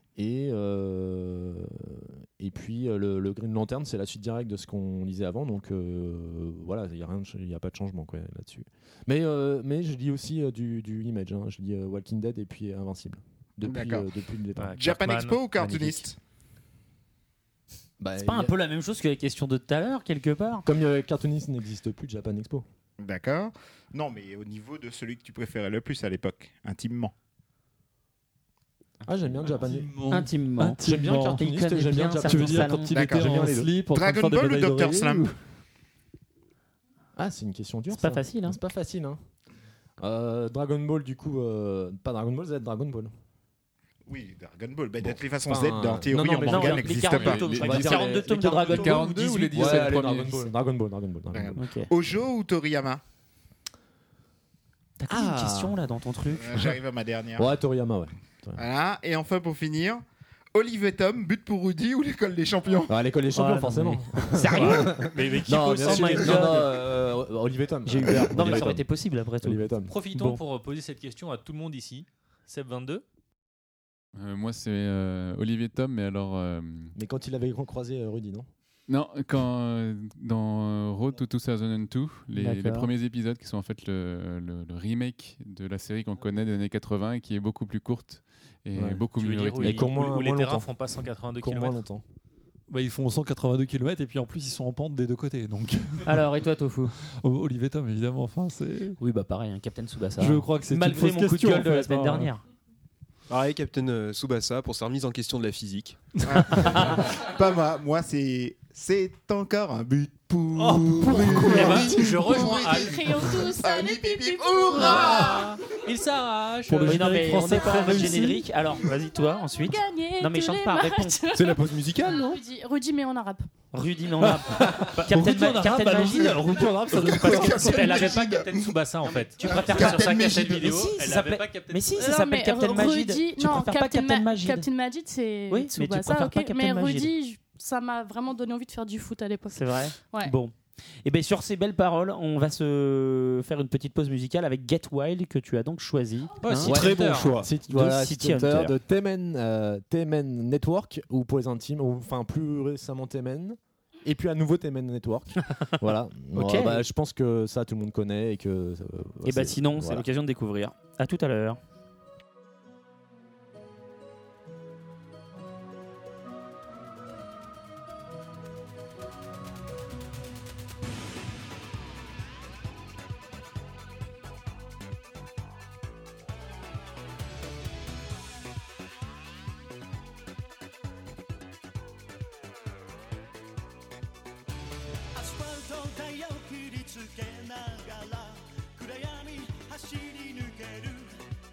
Et, euh, et puis euh, le, le Green Lantern, c'est la suite directe de ce qu'on lisait avant. Donc euh, voilà, il n'y a, rien de ch- il y a pas de changement quoi, là-dessus. Mais, euh, mais je lis aussi euh, du, du Image. hein. Je lis euh, Walking Dead et puis Invincible. Depuis, D'accord. euh, depuis le départ. Japan Expo ou cartooniste Bah, C'est pas un peu la même chose que la question de tout à l'heure, quelque part Comme euh, cartooniste n'existe plus, Japan Expo. D'accord. Non, mais au niveau de celui que tu préférais le plus à l'époque, intimement. Ah, j'aime bien le Japan Intimement. Intimement. J'aime bien le Il cartooniste connaît et j'aime bien bien le certains Japan Expo. salons. D'accord, j'aime bien les deux. Dragon Ball ou Dr. Slump Ah, c'est une question dure. C'est pas ça. facile, hein. C'est pas facile. hein. Euh, Dragon Ball, du coup, euh, pas Dragon Ball Z, Dragon Ball. Oui, Dragon Ball. Bah, de Bon, toutes les façons, Z, enfin, dans euh, théorie, non, non, en mais manga, non, les n'existe 42 pas. tomes, je crois. Les Les 42 tomes de Dragon Ball. 42 ou les 17 Ouais, allez, premiers Dragon Ball, Dragon Ball, Dragon Ball. Dragon Ball. Ok. Ojo ou Toriyama T'as quand même une question là dans ton truc. Euh, Ah. J'arrive à ma dernière. Ouais, Toriyama, ouais. Toriyama. Voilà. Et enfin, pour finir, Olive et Tom, but pour Rudy ou l'école des champions Ah, l'école des champions, Ah, non, forcément. mais- Sérieux Mais- mais qui Non, pose- bien Oh sûr, my non, God. non, euh, Olivier Tom. J'ai eu peur. Non, mais Olivier ça Tom. aurait été possible après tout. Olivier Tom. Profitons Bon. pour poser cette question à tout le monde ici. Seb22. Euh, moi, c'est euh, Olivier Tom, mais alors. euh, Mais quand il avait croisé euh, Rudy, non Non, quand euh, dans euh, Road to 2002, les, les D'accord. premiers épisodes qui sont en fait le, le- le remake de la série qu'on connaît des années 80 et qui est beaucoup plus courte et Ouais. beaucoup Tu veux mieux dire où rythmée. il- où- où les moins terrains longtemps. font pas 182 Cours moins km. longtemps. Bah, ils font 182 km et puis en plus ils sont en pente des deux côtés. Donc Alors, et toi, Tofu O- Olivier Tom évidemment. Enfin c'est. Oui, bah pareil, hein, Captain Tsubasa. Je crois que c'est une Malgré fausse mon coup de question, gueule en de la fait, semaine hein. dernière. Oh, Pareil, Captain euh, Tsubasa pour sa remise en question de la physique. Pas moi. Moi, c'est. C'est encore un but pour. Eh ben, je rejoins Al. Créons tous un épipi Hurrah Il s'arrache. Pour le euh, Oui, non, générique mais on français est pas très en mode réussi. générique. Alors, vas-y, toi, ensuite. Gagner Non, mais tous chante les pas, matchs. réponse. C'est la pause musicale, non Rudy, Rudy, mais en arabe. Rudy, mais Bah, on a. Captain, Rudy en Ma- arabe, Captain allons-y. Magie. Alors, Rudy en arabe, ça donne pas. Parce que quand elle avait pas Captain Tsubasa en fait. Tu préfères que sur sa cassette vidéo, Mais si, ça elle s'appelait- avait pas Captain Mais si, ça Non, s'appelle mais Captain Ru- Magid. Rudy, Tu non, préfères pas Captain Ma- Magid Captain Magid, c'est. Oui, mais tu Tsubasa, préfères pas ok. Captain Mais Magid. Rudy, je- ça m'a vraiment donné envie de faire du foot à l'époque. C'est vrai Ouais. Bon. Et bien, sur ces belles paroles, on va se faire une petite pause musicale avec Get Wild que tu as donc choisi. Hein Oh, si, Ouais. très bon choix. City, Voilà, Hein de City City Hunter, Hunter. de Temen, euh, Temen Network ou pour les intimes, ou enfin plus récemment Temen. Et puis à nouveau Temen Network. voilà. Ok. Ouais, bah, je pense que ça tout le monde connaît et que. euh, Et bah c'est- sinon, c'est voilà. l'occasion de découvrir. À tout à l'heure. アスファルトタイヤを切りつけながら暗闇走り抜ける